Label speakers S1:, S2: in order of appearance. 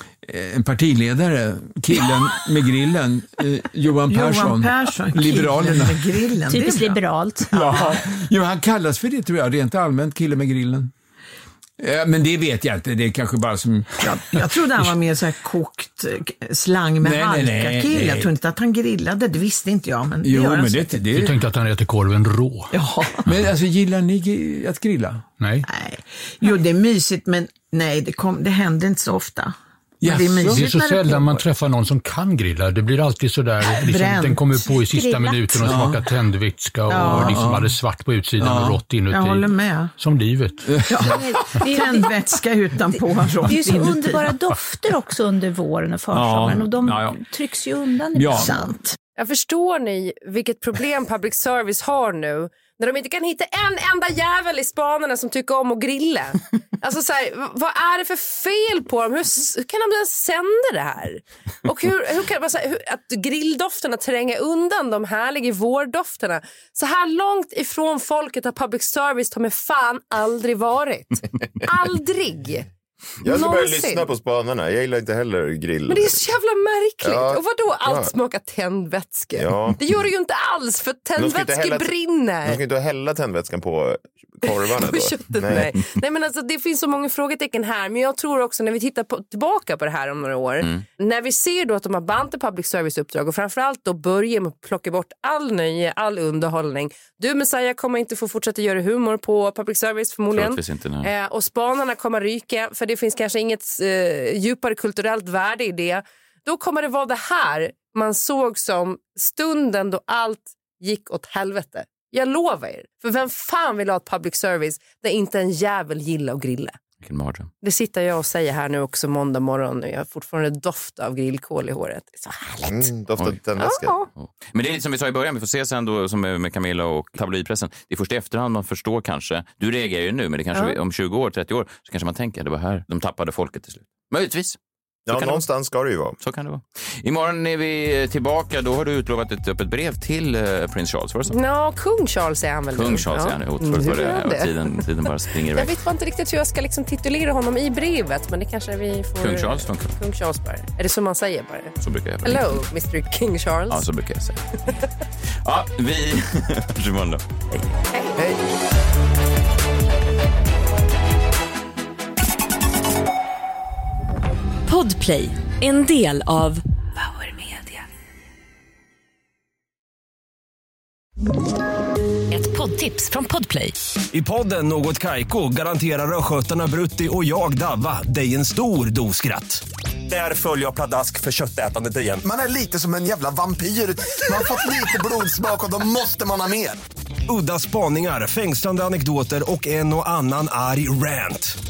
S1: Ehm, en partiledare, killen med grillen, eh, Johan Persson. Liberalerna.
S2: grillen.
S1: Ja. Jo, han kallas för det tror jag, rent allmänt, killen med grillen. Eh, Men det vet jag inte, det är kanske bara som...
S2: Jag trodde han var mer så här kokt eh, slang med
S1: Nej, nej, nej,
S2: halka-kille. Jag
S1: nej.
S2: tror inte att han grillade, det visste inte jag. Men det
S1: Jo,
S2: gör han
S1: men det,
S2: säkert.
S1: det...
S3: tänkte att han äter korven rå.
S2: Ja.
S1: Men alltså, gillar ni gri- att grilla?
S3: Nej.
S2: Nej. Jo, det är mysigt, men nej, det, kom, det händer inte så ofta. Men det är mysigt
S3: Det är så
S2: när det
S3: sällan man
S2: pågår.
S3: träffar någon som kan grilla. Det blir alltid sådär, liksom,
S2: Bränt.
S3: den kommer på i sista
S2: Grillat.
S3: minuten och
S2: Ja.
S3: smakar tändvätska och
S2: Ja.
S3: liksom alldeles svart på utsidan
S2: Ja.
S3: och rått inuti.
S2: Jag håller med.
S3: Som livet.
S2: Tändvätska utanpå och rått
S4: Det är ju så
S2: inuti.
S4: underbara dofter också under våren och försommaren och de
S3: Ja, ja.
S4: trycks ju undan.
S3: Ja.
S4: ibland.
S3: Sant.
S5: Jag förstår ni vilket problem public service har nu när de inte kan hitta en enda jävel i spanerna som tycker om att grilla. Alltså så här, v- vad är det för fel på dem? Hur, s- hur kan de ens sända det här? Och hur, hur kan vad så här, hur, att grilldofterna tränga undan de härliga vårdofterna? Så här långt ifrån folket har public service ta mig fan aldrig varit. Aldrig!
S6: Jag ska börja
S5: Någonsin.
S6: lyssna på spanarna. Jag gillar inte heller grill.
S5: Men det är så jävla märkligt.
S6: Ja,
S5: och vadå allt
S6: ja.
S5: smakar tändvätska?
S6: Ja.
S5: Det gör det ju inte alls för
S6: De ska inte
S5: tändvätska
S6: hälla- De
S5: brinner.
S6: ska inte hälla tändvätskan på korvarna
S5: På köttet, nej. nej men alltså det finns så många frågetecken här men jag tror också när vi tittar på, tillbaka på det här om några år
S7: Mm.
S5: när vi ser då att de har bantat public service uppdrag och framförallt då börjar med att plocka bort all nöje, all underhållning. Du Messiah kommer inte få fortsätta göra humor på public service förmodligen.
S8: Troligtvis inte, nej.
S5: Eh, och spanarna kommer ryka för det finns kanske inget eh, djupare kulturellt värde i det. Då kommer det vara det här man såg som stunden då allt gick åt helvete. Jag lovar er. För vem fan vill ha ett public service där inte en jävel gillar att grilla?
S8: Vilken mardröm.
S5: Det sitter jag och säger här nu också måndag morgon. Jag har fortfarande doft av grillkol i håret. Det är så härligt.
S6: Mm, doftar tändvätska.
S8: Men det är lite som vi sa i början, vi får se sen då, som med med Camilla och tabloidpressen. Det är först i efterhand man förstår kanske. Du reagerar ju nu, men det kanske
S6: Ja.
S8: vi- om 20 år, 30 år så kanske man tänker det var här de tappade folket till slut. Möjligtvis. Så
S6: Ja,
S8: kan det
S6: någonstans ska det ju vara.
S8: Så kan det vara. Imorgon är vi tillbaka. Då har du utlovat ett öppet brev till eh, prins Charles. Var det så?
S5: Nå, kung Charles är han väl
S8: Kung
S5: nu?
S8: Charles är han. Jag
S5: Mm,
S8: otroligt vad
S5: hur
S8: det
S5: är
S8: är.
S5: han
S8: Och
S5: det?
S8: Tiden, tiden bara springer
S5: Jag
S8: iväg.
S5: vet bara inte riktigt hur jag ska liksom titulera honom i brevet, men det kanske vi får...
S8: Kung Charles funkar.
S5: Kung Charles bara. Är det så man säger bara?
S8: Så brukar jag väl-
S5: Hello, Mr King Charles.
S8: Ja, så brukar jag säga. Ja, vi hörs imorgon då.
S9: Podplay, en del av Power Media. Ett poddtips från Podplay.
S10: I podden Något Kaiko garanterar östgötarna Brutti och jag, Davva, dig en stor dos skratt. Där följer jag pladask för köttätandet igen.
S11: Man är lite som en jävla vampyr. Man har fått lite blodsmak och då måste man ha mer.
S10: Udda spaningar, fängslande anekdoter och en och annan arg rant.